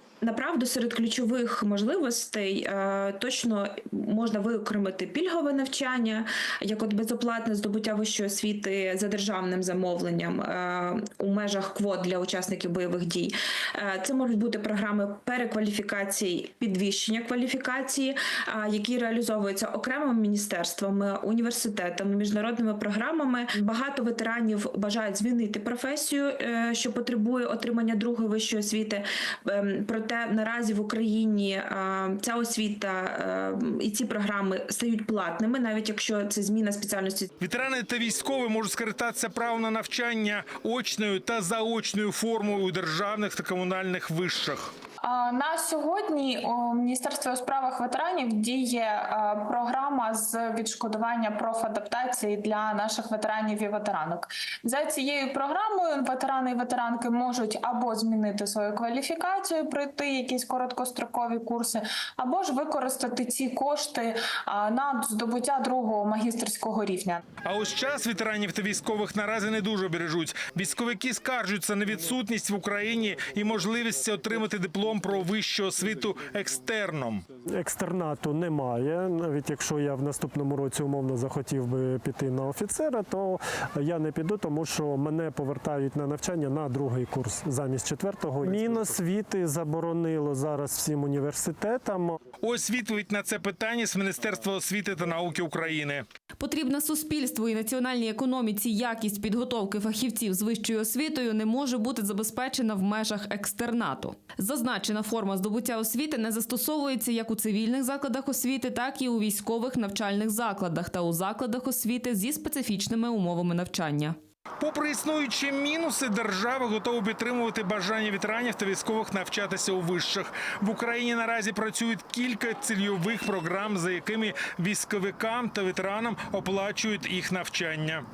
Направду серед ключових можливостей е, точно можна виокремити пільгове навчання, як от безоплатне здобуття вищої освіти за державним замовленням е, у межах квот для учасників бойових дій. Е, Це можуть бути програми перекваліфікації, підвищення кваліфікації, які реалізовуються окремими міністерствами, університетами, міжнародними програмами. Багато ветеранів бажають змінити професію, що потребує отримання другої вищої освіти. Проте наразі в Україні е, ця освіта е, і ці програми стають платними, навіть якщо це зміна спеціальності Ветерани та військові можуть скористатися правом на навчання очною та заочною формою у державних та комунальних вишах. На сьогодні у Міністерстві у справах ветеранів діє е, програма з відшкодування профадаптації для наших ветеранів і ветеранок. За цією програмою ветерани і ветеранки можуть або змінити свою кваліфікацію, пройти якісь короткострокові курси, або ж використати ці кошти на здобуття другого магістерського рівня. А ось час ветеранів та військових наразі не дуже бережуть. Військовики скаржуються на відсутність в Україні і можливість отримати диплом про вищу освіту екстерном. Екстернату немає. Навіть якщо я в наступному році умовно захотів би піти на офіцера, то я не піду, тому що мене повертають на навчання на другий курс замість четвертого. Міносвіти заборонило зараз всім університетам. Ось відповідь на це питання з Міністерства освіти та науки України. Потрібна суспільству і національній економіці якість підготовки фахівців з вищою освітою не може бути забезпечена в межах екстернату. Зазначена форма здобуття освіти не застосовується як у цивільних закладах освіти, так і у військових навчальних закладах та у закладах освіти зі специфічними умовами навчання. Попри існуючі мінуси, держава готова підтримувати бажання ветеранів та військових навчатися у вищих В Україні наразі працюють кілька цільових програм, за якими військовикам та ветеранам оплачують їх навчання.